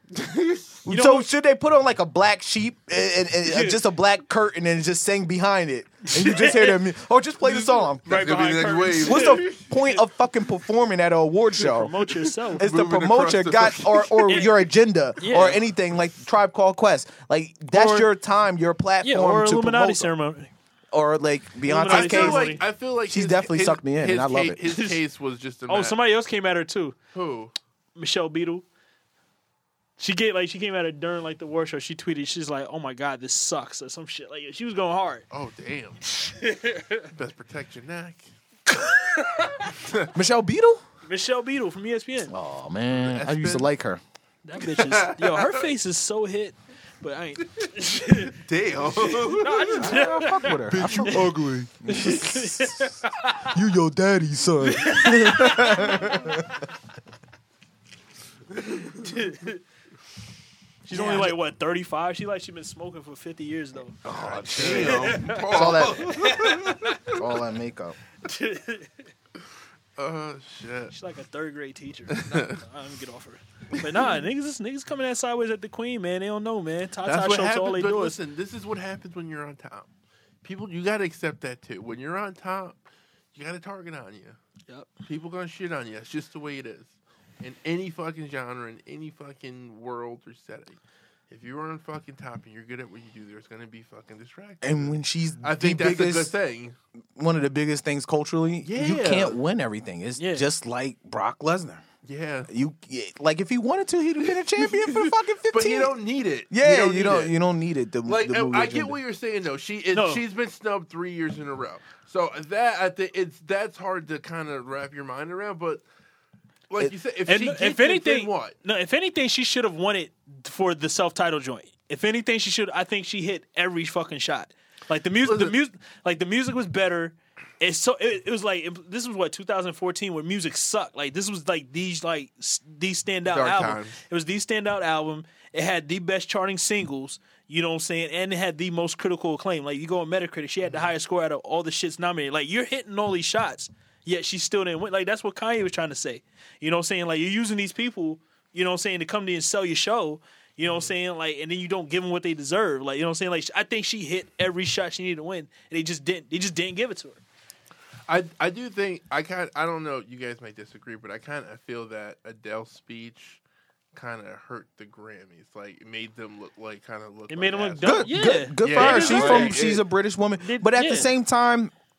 know so what- should they put on like a black sheep and, and, and just a black curtain and just sing behind it, and you just hear them? Oh, just play the song. Right gonna be behind the next curtains. wave. What's the point of fucking performing at an award show? Promote yourself. It's to Moving promote across your the got or, or your agenda Yeah. or anything like Tribe Called Quest. Like that's Or- your time, your platform yeah, or to Illuminati promote ceremony. or like Illuminati Beyonce's I feel case. ceremony. like I feel like She's his- definitely his- sucked me in, and his I love ca- it. His case was just a Oh, mess. somebody else came at her too. who Michelle Beadle. She gave like she came at her during like the war show. She tweeted, she's like, "Oh my god, this sucks" or some shit. Like she was going hard. Oh damn! Best protect your neck. Michelle Beadle. Michelle Beadle from E ESPN. Oh man, I That's used to been- like her. That bitch is yo. Her face is so hit, but I ain't. Damn. I fuck with her. I you ugly. fuck- you your daddy son. She She's only like what thirty five. She like she's been smoking for fifty years though. Oh, damn. It's all that, it's all that makeup. Oh, shit. She's like a third grade teacher. Nah, nah, I'm gonna get off her. But nah, niggas, niggas coming at sideways at the queen, man. They don't know, man. That's Tata what shows happens. all they but do is listen, this is what happens when you're on top. People, you gotta accept that too. When you're on top, you got a target on you. Yep. People gonna shit on you. That's just the way it is. In any fucking genre, in any fucking world or setting, if you're on fucking top and you're good at what you do, there's gonna be fucking distractions. And when she's I think the that's biggest, a good thing. one of the biggest things culturally, you Yeah. can't win everything. It's Yeah. just like Brock Lesnar. Yeah, You like if he wanted to, he'd have been a champion for fucking fifteen. but you don't need it. yeah, you don't. need You it. don't, need it. The, Like the I- movie I agenda. get what you're saying though. She is, No. she's been snubbed three years in a row. So that I think it's that's hard to kind of wrap your mind around. But like you said, if And she if gets it, then anything, what? no, if anything, she should have won it for the self title joint. If anything, she should. I think she hit every fucking shot. Like the music, the Listen. music, like the music was better. It's so it, it was like it- this was what 2014 when music sucked. Like this was like these like s- the standout Dark album. times. It was the standout album. It had the best charting singles. You know what I'm saying? And it had the most critical acclaim. Like you go on Metacritic, she had Mm-hmm. the highest score out of all the shits nominated. Like you're hitting all these shots, yet she still didn't win. Like that's what Kanye was trying to say. You know what I'm saying? Like you're using these people, you know what I'm saying, to come to you and sell your show. You know Mm-hmm. what I'm saying? Like, and then you don't give them what they deserve. Like, you know what I'm saying? Like, I think she hit every shot she needed to win, and they just didn't. They just didn't give it to her. I I do think I kind I don't know. You guys might disagree, but I kind of feel that Adele's speech kind of hurt the Grammys. Like it made them look like kind of look. It like made them look ass- dumb. good, Yeah. good, good Yeah, for her. it She's is. from, Right. she's a British woman. It- but at yeah. the same time,